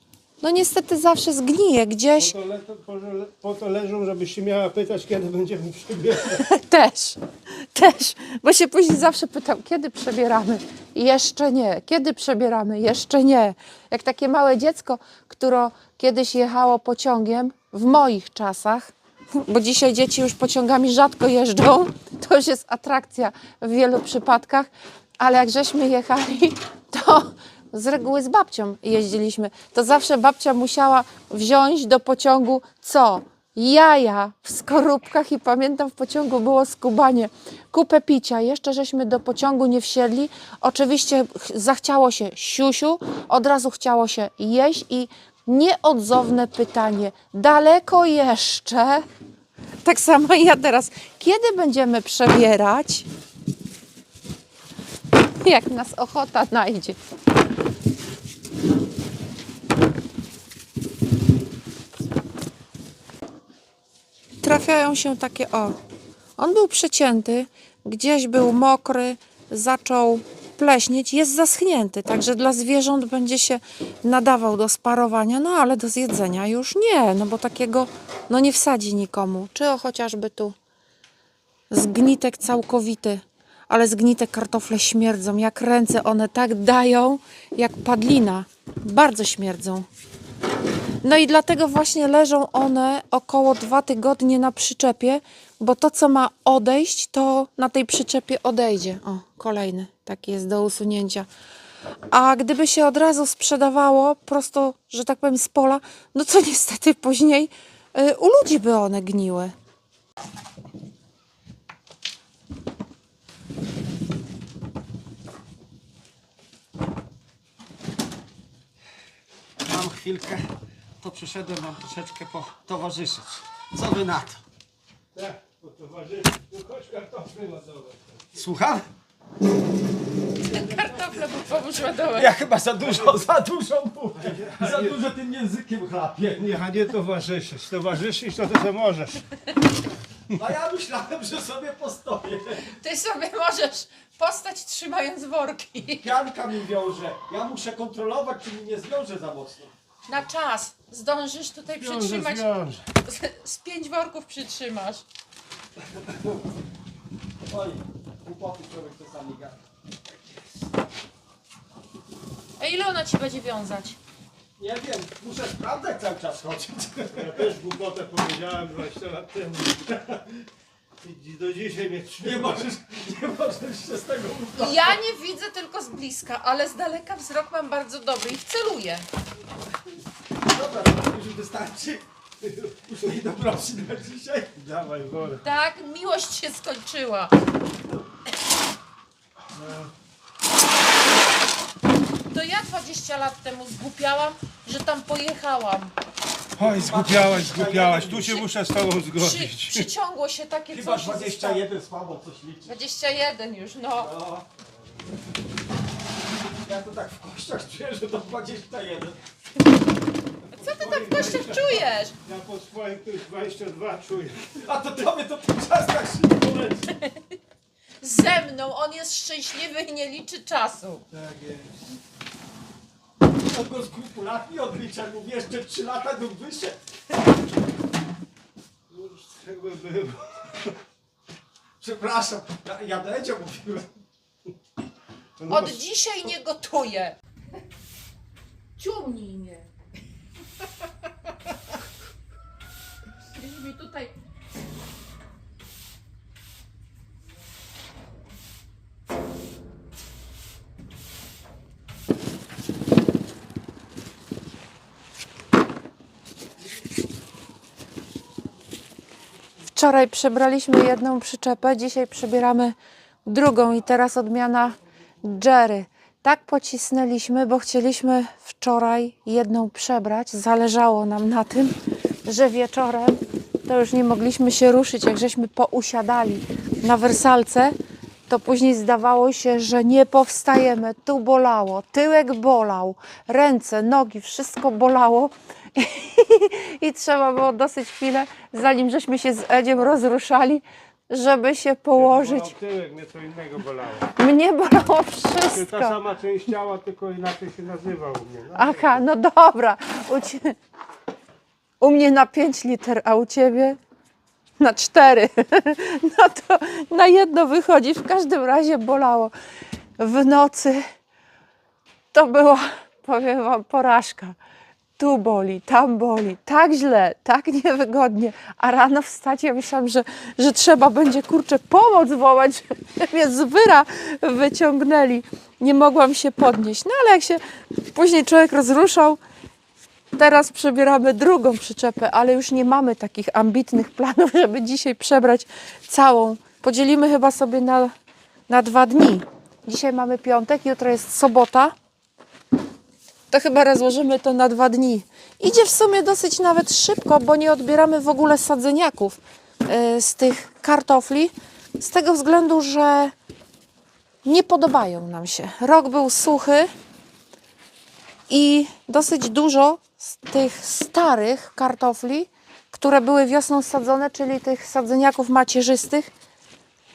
no niestety zawsze zgnije gdzieś. Po to, le, po, to leżą, żebyś się miała pytać, kiedy będziemy przybierać. Też, też, bo się później zawsze pytał, kiedy przebieramy? Jeszcze nie. Kiedy przebieramy? Jeszcze nie. Jak takie małe dziecko, które kiedyś jechało pociągiem w moich czasach, bo dzisiaj dzieci już pociągami rzadko jeżdżą, to już jest atrakcja w wielu przypadkach, ale jak żeśmy jechali, to z reguły z babcią jeździliśmy, to zawsze babcia musiała wziąć do pociągu co? Jaja w skorupkach i pamiętam w pociągu było skubanie, kupę picia. Jeszcze żeśmy do pociągu nie wsiedli. Oczywiście ch- zachciało się siusiu, od razu chciało się jeść i nieodzowne pytanie, daleko jeszcze? Tak samo ja teraz, kiedy będziemy przebierać? Jak nas ochota najdzie. Trafiają się takie o. On był przecięty, gdzieś był mokry, zaczął pleśnieć, jest zaschnięty, także dla zwierząt będzie się nadawał do sparowania, no ale do zjedzenia już nie, no bo takiego no nie wsadzi nikomu. Czy o chociażby tu zgnitek całkowity, ale zgnite kartofle śmierdzą, jak ręce one tak dają, jak padlina. Bardzo śmierdzą. No i dlatego właśnie leżą one około dwa tygodnie na przyczepie, bo to, co ma odejść, to na tej przyczepie odejdzie. O, kolejny taki jest do usunięcia. A gdyby się od razu sprzedawało prosto, że tak powiem, z pola, no to niestety później y, u ludzi by one gniły. Mam chwilkę, to przyszedłem wam troszeczkę potowarzyszyć. Co wy na to? Tak. No chodź kartofle ładować. Słucham? Kartofle bo pomóż ładować. Ja chyba za dużo, za dużo mówię. Za dużo tym językiem chlapię. Nie, a nie towarzyszyć. Towarzyszyć to ty co możesz. A ja myślałem, że sobie postoję. Ty sobie możesz postać trzymając worki. Pianka mi wiąże. Ja muszę kontrolować, czy mi nie zwiąże za mocno. Na czas. Zdążysz tutaj Wiąże, przytrzymać. zwiąże. Z, z pięć worków przytrzymasz. Oj, głupoty człowiek czasami gada. A ile ona ci będzie wiązać? Nie wiem, muszę sprawdzać cały czas chodzić. Ja też głupotę powiedziałem 20 lat temu. I do dzisiaj mnie Nie trzyma. możesz, nie możesz się z tego uwolnić. Ja nie widzę tylko z bliska, ale z daleka wzrok mam bardzo dobry i wceluję. Dobra, już wystarczy. Nie dobroci na dzisiaj. Dawaj worek. Tak, miłość się skończyła. To ja 20 lat temu zgłupiałam, że tam pojechałam. Oj, zgubiałaś, zgubiałaś. Tu się muszę z tobą Przy, zgodzić. przyciągło się takie Chyba coś. i zostało. 21 słabo coś liczy. 21 już, no. No. Ja to tak w kościach czuję, że to 21. Co ty tam w kościach czujesz? Ja po swoim tu już 22 czuję. A to tobie to czas tak szybko leci. Ze mną, on jest szczęśliwy i nie liczy czasu. Tak jest. On go skrupulatnie odlicza, mówi jeszcze 3 lata do wyszedł. Już jakby było. Przepraszam, ja, ja Edzia mówiłem. No Od dzisiaj nie gotuję. Ciumnij mnie. Gdzieś mi tutaj... Wczoraj przebraliśmy jedną przyczepę, dzisiaj przebieramy drugą i teraz odmiana Jerry. Tak pocisnęliśmy, bo chcieliśmy wczoraj jedną przebrać. Zależało nam na tym, że wieczorem to już nie mogliśmy się ruszyć. Jak żeśmy pousiadali na wersalce, to później zdawało się, że nie powstajemy. Tu bolało, tyłek bolał, ręce, nogi, wszystko bolało. I trzeba było dosyć chwilę, zanim żeśmy się z Edziem rozruszali, żeby się położyć. Bolał tyłek, mnie co innego bolało. Mnie bolało To ta wszystko. sama część ciała, tylko inaczej się nazywa u mnie. No. Aha, no dobra. U, cie... u mnie na 5 liter, a u ciebie na 4. No to na jedno wychodzi. W każdym razie bolało. W nocy to była, powiem wam, porażka. Tu boli, tam boli, tak źle, tak niewygodnie. A rano wstać, ja myślałam, że, że trzeba będzie, kurczę, pomoc wołać, żeby mnie z wyra wyciągnęli. Nie mogłam się podnieść. No ale jak się później człowiek rozruszał, teraz przebieramy drugą przyczepę, ale już nie mamy takich ambitnych planów, żeby dzisiaj przebrać całą. Podzielimy chyba sobie na, na dwa dni. Dzisiaj mamy piątek, jutro jest sobota to chyba rozłożymy to na dwa dni. Idzie w sumie dosyć nawet szybko, bo nie odbieramy w ogóle sadzeniaków e, z tych kartofli, z tego względu, że nie podobają nam się. Rok był suchy i dosyć dużo z tych starych kartofli, które były wiosną sadzone, czyli tych sadzeniaków macierzystych,